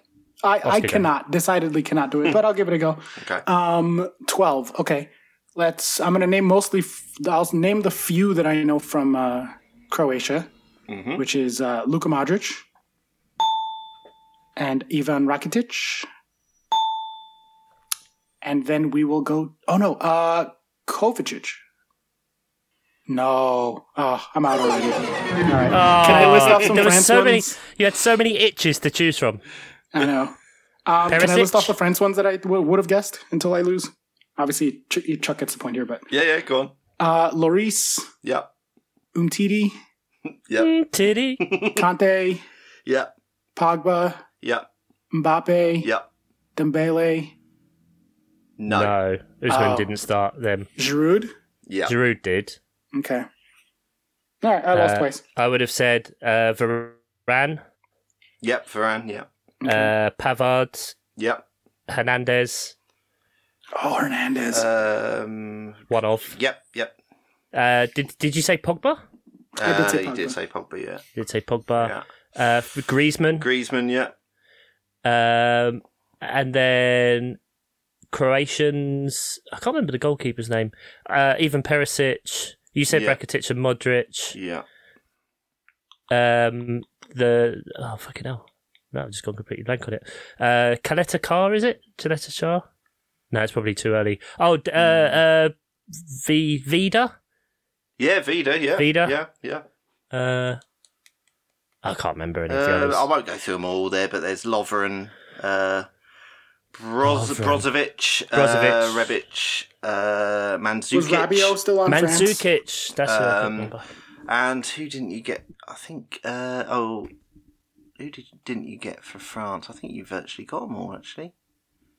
I, I go. cannot, decidedly cannot do it, but I'll give it a go. Okay. Um, 12. Okay. Let's, I'm going to name mostly, f- I'll name the few that I know from uh, Croatia, Mhm. which is uh, Luka Modric and Ivan Rakitic. And then we will go, oh no, uh, Kovacic. No. Oh, I'm out already. All right. Can I list Oh, off some there were France so many. ones? You had so many itches to choose from. I know. Um, can I Perisic? list off the French ones that I w- would have guessed until I lose? Obviously, Ch- Chuck gets the point here, but Yeah. Yeah. Go on. uh, Loris, Yeah. Umtiti, Yeah. Mm, titty. Conte, Yeah. Pogba, Yeah. Mbappe, Yeah. Dembele, No. No, Usman Oh. didn't start them. Giroud. Yeah. Giroud did. Okay. All right, I lost Uh, twice. I would have said uh, Varane, Yep. Varane. Yeah. uh, Pavard, Yep. Hernandez, Oh, Hernandez. uh, Um. one of. Yep. Yep. Uh, did Did you say Pogba? I did say Uh, he did Pogba. say Pogba. Yeah. Did say Pogba? Yeah. Uh, Griezmann, Griezmann. Yeah. um, and then Croatians. I can't remember the goalkeeper's name. Uh, even Perisic. You said Yeah. Rakitic and Modric. Yeah. Um, the oh fucking hell, no, I've just gone completely blank on it. Uh, Caleta Car is it? Caleta Char? No, it's probably too early. Oh, d- uh, Hmm. uh, v- Vida. Yeah. Vida. Yeah. Vida? Yeah. Yeah. Uh, I can't remember any of the Uh, others. I won't go through them all there, but there's Lovren, uh, Broz- Lovren. Brozovic, uh, Brozovic. Rebic, uh, Mandzukic. Was Rabiot still on France? Mandzukic. That's what I can't Um, remember. And who didn't you get? I think. Uh, oh, who did didn't you get for France? I think you virtually got them all actually.